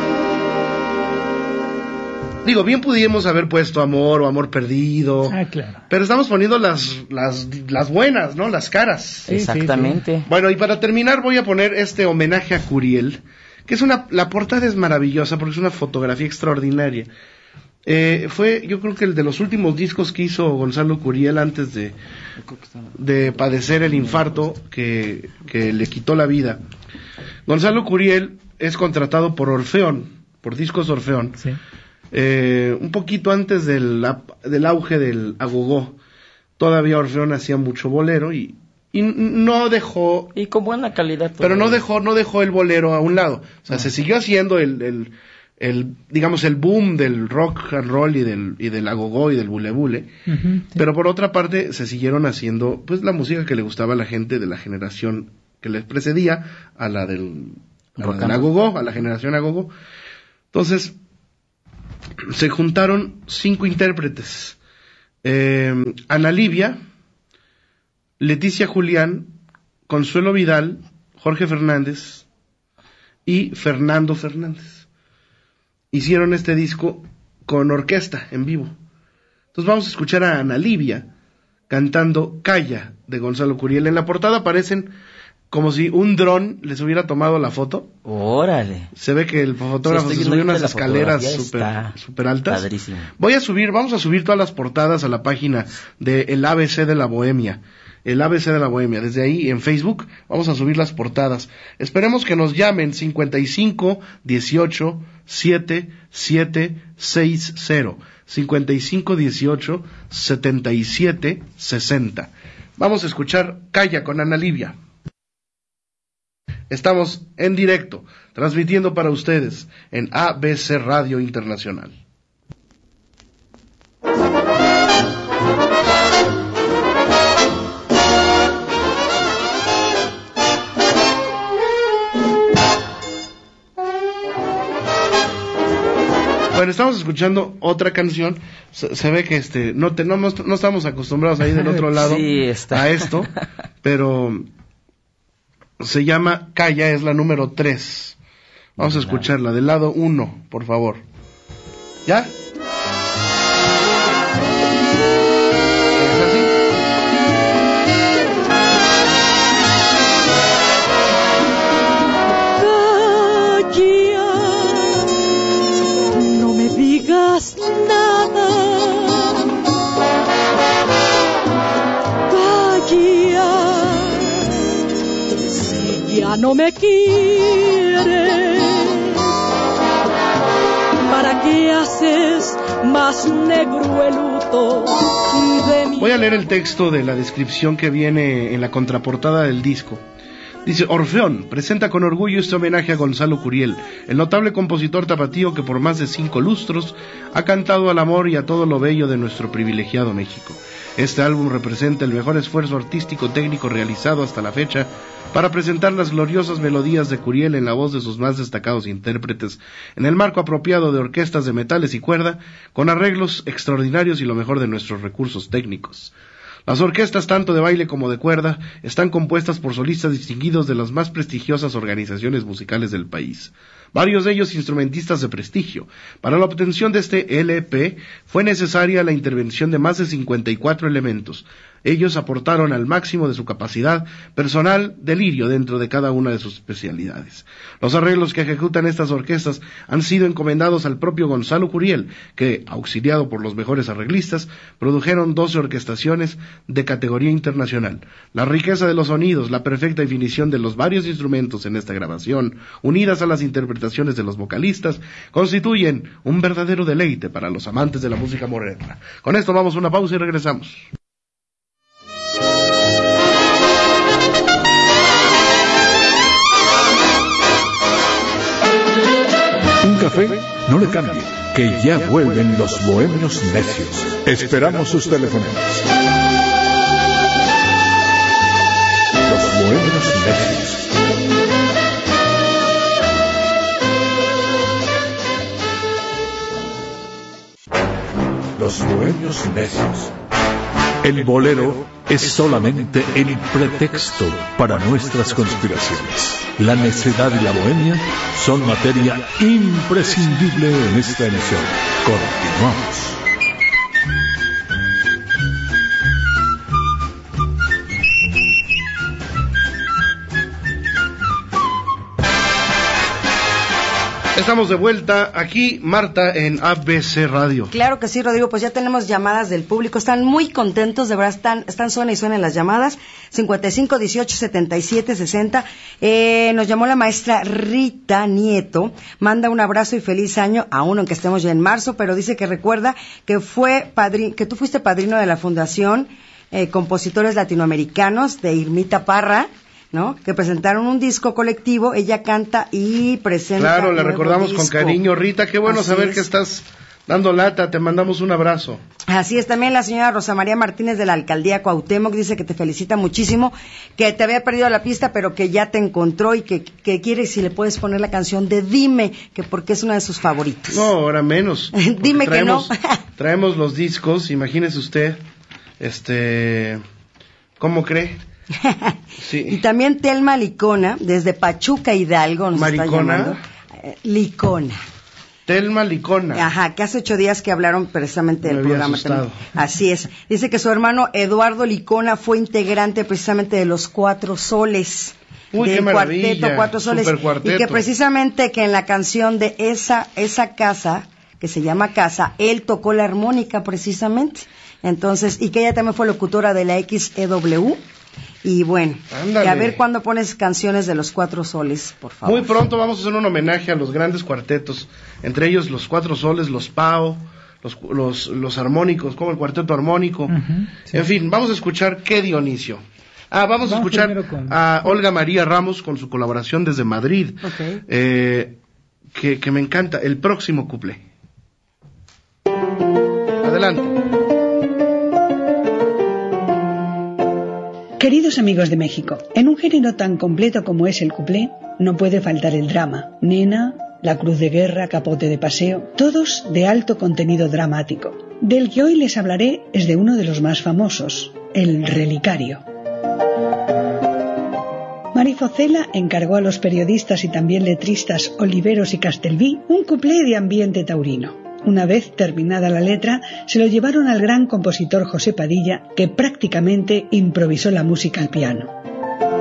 Digo, bien pudiéramos haber puesto amor o amor perdido. Ah, claro. Pero estamos poniendo las, las, las buenas, ¿no? Las caras. Sí, Exactamente. Bueno, y para terminar voy a poner este homenaje a Curiel, que es una, la portada es maravillosa porque es una fotografía extraordinaria. Eh, fue, yo creo que el de los últimos discos que hizo Gonzalo Curiel antes de, de padecer el infarto que, que le quitó la vida. Gonzalo Curiel es contratado por Orfeón, por Discos Orfeón, Sí. Eh, un poquito antes del, del auge del agogó. Todavía Orfeón hacía mucho bolero y, y no dejó Y con buena calidad. pero no dejó no dejó el bolero a un lado o sea se siguió haciendo el, el, el, digamos el boom del rock and roll y del y del agogó y del bule bule sí. pero por otra parte se siguieron haciendo pues la música que le gustaba a la gente de la generación que les precedía a la del, a la del agogó a la generación agogó entonces se juntaron cinco intérpretes eh, Ana Livia Leticia Julián Consuelo Vidal Jorge Fernández y Fernando Fernández. Hicieron este disco con orquesta en vivo. Entonces vamos a escuchar a Ana Livia cantando Calla de Gonzalo Curiel. En la portada aparecen como si un dron les hubiera tomado la foto. Órale. Se ve que el fotógrafo Sí, se subió unas escaleras súper súper altas. padrísimo. Voy a subir, vamos a subir todas las portadas a la página de El ABC de la Bohemia. El ABC de la Bohemia. Desde ahí en Facebook vamos a subir las portadas. Esperemos que nos llamen 55 18 7 7 60. 55 18 77 60. Vamos a escuchar Calla con Ana Livia. Estamos en directo, transmitiendo para ustedes en ABC Radio Internacional. Bueno, estamos escuchando otra canción. Se, se ve que este no, te- no, estamos acostumbrados ahí del otro lado Sí, a esto, pero se llama Calla, es la número 3. Vamos a escucharla del lado 1, por favor. ¿Ya? ¿Es así? Calla, no me digas nada. No me quieres, ¿para qué haces más negro el luto Voy a leer el texto de la descripción que viene en la contraportada del disco. Dice, Orfeón presenta con orgullo este homenaje a Gonzalo Curiel, el notable compositor tapatío que por más de cinco lustros ha cantado al amor y a todo lo bello de nuestro privilegiado México. Este álbum representa el mejor esfuerzo artístico técnico realizado hasta la fecha para presentar las gloriosas melodías de Curiel en la voz de sus más destacados intérpretes, en el marco apropiado de orquestas de metales y cuerda, con arreglos extraordinarios y lo mejor de nuestros recursos técnicos. Las orquestas, tanto de baile como de cuerda, están compuestas por solistas distinguidos de las más prestigiosas organizaciones musicales del país. Varios de ellos instrumentistas de prestigio. Para la obtención de este LP fue necesaria la intervención de más de 54 elementos. Ellos aportaron al máximo de su capacidad personal delirio dentro de cada una de sus especialidades. Los arreglos que ejecutan estas orquestas han sido encomendados al propio Gonzalo Curiel, que, auxiliado por los mejores arreglistas, produjeron 12 orquestaciones de categoría internacional. La riqueza de los sonidos, la perfecta definición de los varios instrumentos en esta grabación, unidas a las interpretaciones de los vocalistas, constituyen un verdadero deleite para los amantes de la música moderna. Con esto vamos a una pausa y regresamos. Café, no le cambie, que ya vuelven los bohemios necios. Esperamos sus teléfonos. Los bohemios necios. Los bohemios necios. El bolero es solamente el pretexto para nuestras conspiraciones. La necedad y la bohemia son materia imprescindible en esta emisión. Continuamos. Estamos de vuelta aquí, Marta, en ABC Radio. Claro que sí, Rodrigo, pues ya tenemos llamadas del público, están muy contentos, de verdad, están, están suena y suenan las llamadas, 55 18 77 60. Eh, nos llamó la maestra Rita Nieto, manda un abrazo y feliz año, aún aunque estemos ya en marzo, pero dice que recuerda que fue padri que tú fuiste padrino de la Fundación eh, Compositores Latinoamericanos de Irmita Parra, ¿no? Que presentaron un disco colectivo, ella canta y presenta. Claro, la recordamos con cariño. Rita, qué bueno Así saber es. que estás dando lata, te mandamos un abrazo. Así es, también la señora Rosa María Martínez de la alcaldía Cuauhtémoc dice que te felicita muchísimo, que te había perdido la pista, pero que ya te encontró y que, que quiere si le puedes poner la canción de Dime, que porque es una de sus favoritas. No, ahora menos. Dime que no. traemos los discos, imagínese usted, este, ¿cómo cree? Sí. Y también Telma Licona, desde Pachuca Hidalgo, nos está llamando. Eh, Licona. Telma Licona. Ajá, que hace ocho días que hablaron precisamente del Me programa también. Así es. Dice que su hermano Eduardo Licona fue integrante precisamente de los Cuatro Soles. Uy, del qué cuarteto Cuatro Soles. Y que precisamente que en la canción de esa, esa casa, que se llama Casa, él tocó la armónica precisamente. Entonces, y que ella también fue locutora de la XEW. Y bueno, Ándale. que a ver cuándo pones canciones de los Cuatro Soles, por favor. Muy pronto vamos a hacer un homenaje a los grandes cuartetos, entre ellos los Cuatro Soles, los Pao, los, los, los armónicos, como el cuarteto armónico. Sí. En fin, vamos a escuchar qué Dionisio. Ah, vamos, a escuchar con- a Olga María Ramos con su colaboración desde Madrid, eh, que, que me encanta, el próximo cuplé. Adelante. Queridos amigos de México, en un género tan completo como es el cuplé, no puede faltar el drama. Nena, La Cruz de Guerra, Capote de Paseo, todos de alto contenido dramático. Del que hoy les hablaré es de uno de los más famosos, el Relicario. Marifocela encargó a los periodistas y también letristas Oliveros y Castelví un cuplé de ambiente taurino. Una vez terminada la letra, se lo llevaron al gran compositor José Padilla, que prácticamente improvisó la música al piano.